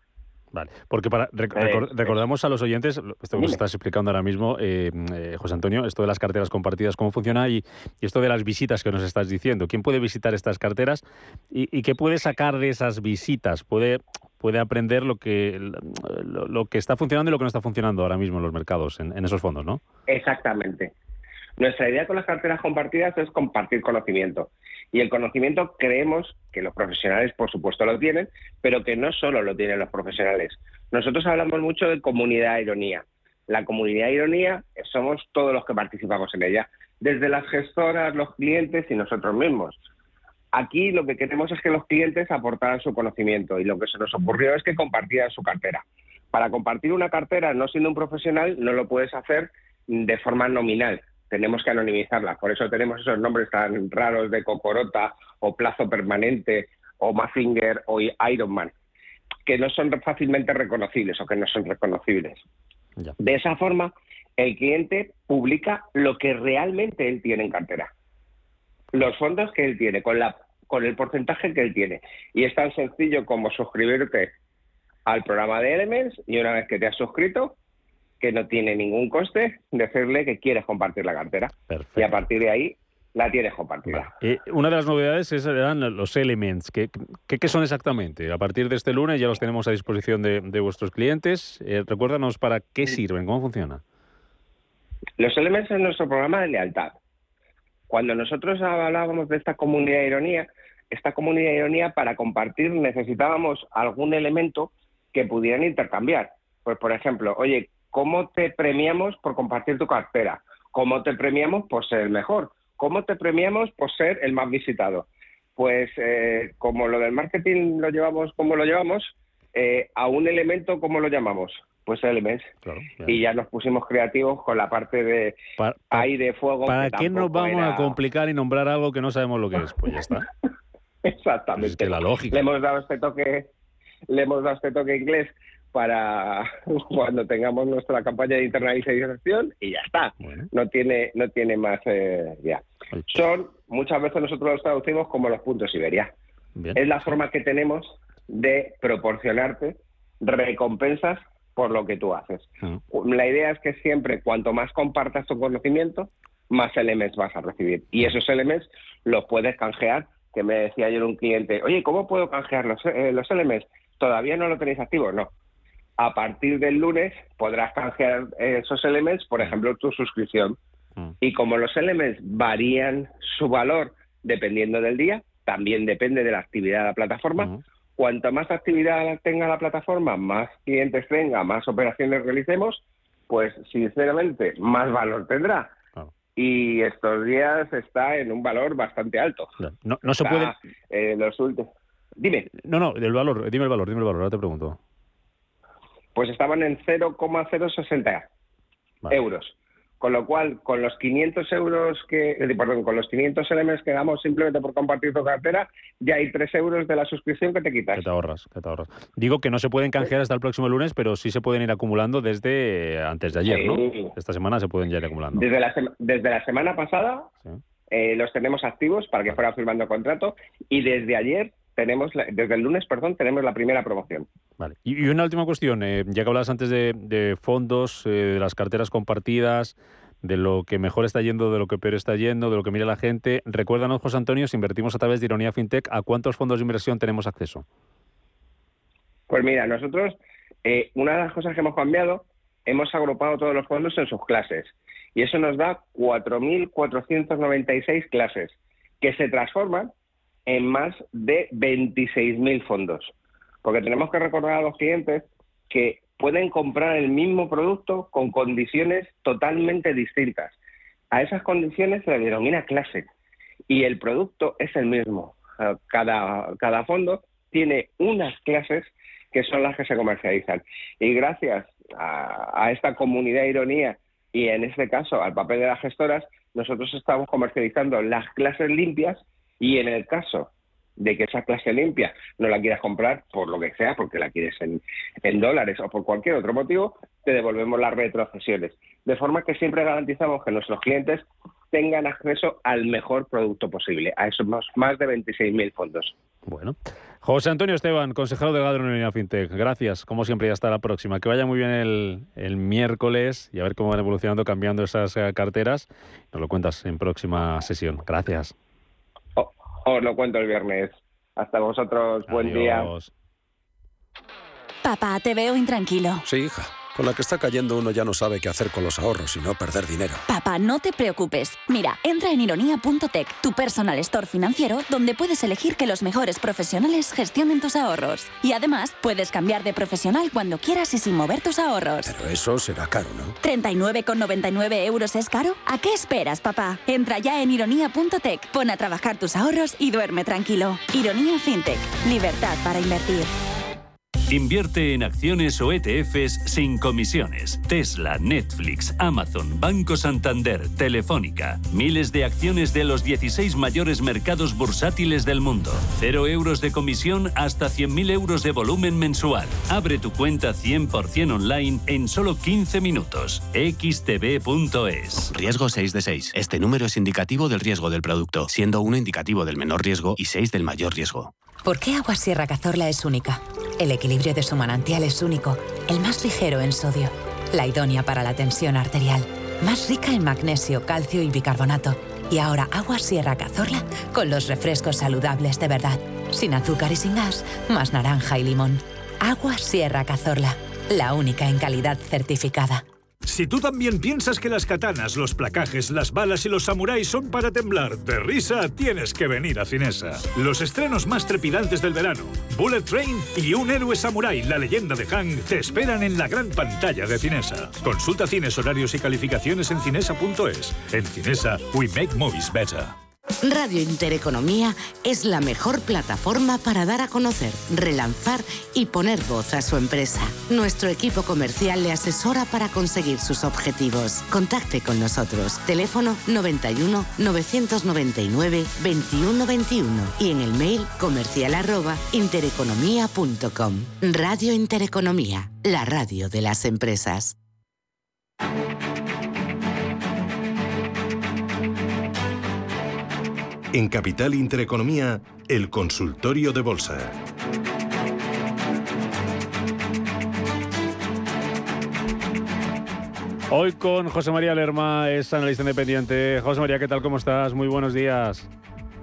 Vale, porque para recordamos a los oyentes, esto que nos estás explicando ahora mismo, eh, eh, José Antonio, esto de las carteras compartidas, cómo funciona y, esto de las visitas que nos estás diciendo. ¿Quién puede visitar estas carteras y, qué puede sacar de esas visitas? ¿Puede, puede aprender lo que, lo, que está funcionando y lo que no está funcionando ahora mismo en los mercados, en, en esos fondos, ¿no? Exactamente. Nuestra idea con las carteras compartidas es compartir conocimiento. Y el conocimiento creemos que los profesionales, por supuesto, lo tienen, pero que no solo lo tienen los profesionales. Nosotros hablamos mucho de comunidad ironía. La comunidad ironía somos todos los que participamos en ella, desde las gestoras, los clientes y nosotros mismos. Aquí lo que queremos es que los clientes aportaran su conocimiento y lo que se nos ocurrió es que compartieran su cartera. Para compartir una cartera no siendo un profesional no lo puedes hacer de forma nominal, tenemos que anonimizarlas. Por eso tenemos esos nombres tan raros de Cocorota o Plazo Permanente o Mazinger o Ironman, que no son fácilmente reconocibles o que no son reconocibles. De esa forma, el cliente publica lo que realmente él tiene en cartera. Los fondos que él tiene, con, la, con el porcentaje que él tiene. Y es tan sencillo como suscribirte al programa de Elements y una vez que te has suscrito, que no tiene ningún coste, decirle que quieres compartir la cartera. Y a partir de ahí la tienes compartida. Eh, una de las novedades es, eran los elements. ¿Qué, qué, son exactamente? A partir de este lunes ya los tenemos a disposición de, vuestros clientes. Eh, recuérdanos para qué sirven, cómo funciona. Los elements es nuestro programa de lealtad. Cuando nosotros hablábamos de esta comunidad de ironía, esta comunidad de ironía para compartir necesitábamos algún elemento que pudieran intercambiar. Pues, por ejemplo, oye, ¿cómo te premiamos por compartir tu cartera? ¿Cómo te premiamos por ser el mejor? ¿Cómo te premiamos por ser el más visitado? Pues eh, como lo del marketing lo llevamos como lo llevamos, eh, a un elemento, ¿cómo lo llamamos? Pues Elements. y ya nos pusimos creativos con la parte de aire, fuego. ¿Para qué nos vamos a complicar y nombrar algo que no sabemos lo que es? Pues ya está. Exactamente. Es la lógica. Le hemos dado este toque, le hemos dado este toque inglés para cuando tengamos nuestra campaña de internalización y ya está. No tiene no tiene más eh, ya. Son muchas veces nosotros los traducimos como los puntos Iberia. Es la forma que tenemos de proporcionarte recompensas por lo que tú haces. Ah. La idea es que siempre cuanto más compartas tu conocimiento, más elements vas a recibir. Y esos elements los puedes canjear, que me decía ayer un cliente, oye, ¿cómo puedo canjear los, eh, los elements? ¿Todavía no lo tenéis activo? No. A partir del lunes podrás canjear esos elements, por ejemplo, tu suscripción. Mm. Y como los elements varían su valor dependiendo del día, también depende de la actividad de la plataforma, cuanto más actividad tenga la plataforma, más clientes tenga, más operaciones realicemos, pues sinceramente más valor tendrá. Y estos días está en un valor bastante alto. No, no se puede. Eh, los últimos. Dime. No, no, el valor, dime el valor, dime el valor, ahora te pregunto. Pues estaban en 0,060 euros. Con lo cual, con los 500 euros que, perdón, con los 500 LMs que damos simplemente por compartir tu cartera, ya hay 3 euros de la suscripción que te quitas. Que te ahorras, que te ahorras. Digo que no se pueden canjear hasta el próximo lunes, pero sí se pueden ir acumulando desde antes de ayer, ¿no? Esta semana se pueden ya ir acumulando. Desde la, desde la semana pasada eh, los tenemos activos para que fuera firmando contrato y desde ayer tenemos, desde el lunes, perdón, tenemos la primera promoción. Vale. Y, una última cuestión, eh, ya que hablabas antes de, fondos, eh, de las carteras compartidas, de lo que mejor está yendo, de lo que peor está yendo, de lo que mira la gente, recuérdanos, José Antonio, si invertimos a través de Ironía FinTech, ¿a cuántos fondos de inversión tenemos acceso? Pues mira, nosotros, eh, una de las cosas que hemos cambiado, hemos agrupado todos los fondos en sus clases. Y eso nos da 4.496 clases, que se transforman en más de 26.000 fondos. Porque tenemos que recordar a los clientes que pueden comprar el mismo producto con condiciones totalmente distintas. A esas condiciones se le denomina clase y el producto es el mismo. Cada, cada fondo tiene unas clases que son las que se comercializan. Y gracias a, a esta comunidad ironía y en este caso al papel de las gestoras, nosotros estamos comercializando las clases limpias y en el caso de que esa clase limpia no la quieras comprar por lo que sea, porque la quieres en, dólares o por cualquier otro motivo, te devolvemos las retrocesiones. De forma que siempre garantizamos que nuestros clientes tengan acceso al mejor producto posible, a esos más de 26.000 fondos. Bueno. José Antonio Esteban, consejero de Unidad FinTech, gracias, como siempre, y hasta la próxima. Que vaya muy bien el, el miércoles y a ver cómo van evolucionando, cambiando esas eh, carteras. Nos lo cuentas en próxima sesión. Gracias. Os lo cuento el viernes. Hasta vosotros. Buen día. Papá, te veo intranquilo. Sí, hija. Con la que está cayendo uno ya no sabe qué hacer con los ahorros y no perder dinero. Papá, no te preocupes. Mira, entra en ironía.tech, tu personal store financiero, donde puedes elegir que los mejores profesionales gestionen tus ahorros. Y además, puedes cambiar de profesional cuando quieras y sin mover tus ahorros. Pero eso será caro, ¿no? ¿39,99 euros es caro? ¿A qué esperas, papá? Entra ya en ironía.tech, pon a trabajar tus ahorros y duerme tranquilo. Ironía FinTech, libertad para invertir. Invierte en acciones o ETFs sin comisiones. Tesla, Netflix, Amazon, Banco Santander, Telefónica. Miles de acciones de los 16 mayores mercados bursátiles del mundo. Cero euros de comisión hasta 100.000 euros de volumen mensual. Abre tu cuenta 100% online en solo 15 minutos. xtb.es. Riesgo 6 de 6. Este número es indicativo del riesgo del producto, siendo 1 indicativo del menor riesgo y 6 del mayor riesgo. ¿Por qué Agua Sierra Cazorla es única? El equilibrio de su manantial es único, el más ligero en sodio, la idónea para la tensión arterial, más rica en magnesio, calcio y bicarbonato. Y ahora Agua Sierra Cazorla con los refrescos saludables de verdad, sin azúcar y sin gas, más naranja y limón. Agua Sierra Cazorla, la única en calidad certificada. Si tú también piensas que las katanas, los placajes, las balas y los samuráis son para temblar de risa, tienes que venir a Cinesa. Los estrenos más trepidantes del verano, Bullet Train y Un héroe samurái, la leyenda de Han, te esperan en la gran pantalla de Cinesa. Consulta cines, horarios y calificaciones en cinesa.es. En Cinesa, we make movies better. Radio Intereconomía es la mejor plataforma para dar a conocer, relanzar y poner voz a su empresa. Nuestro equipo comercial le asesora para conseguir sus objetivos. Contacte con nosotros. Teléfono 91 999 2121 y en el mail comercial arroba intereconomía.com. Radio Intereconomía, la radio de las empresas. En Capital Intereconomía, el consultorio de bolsa. Hoy con José María Lerma, es analista independiente. José María, ¿qué tal? ¿Cómo estás? Muy buenos días.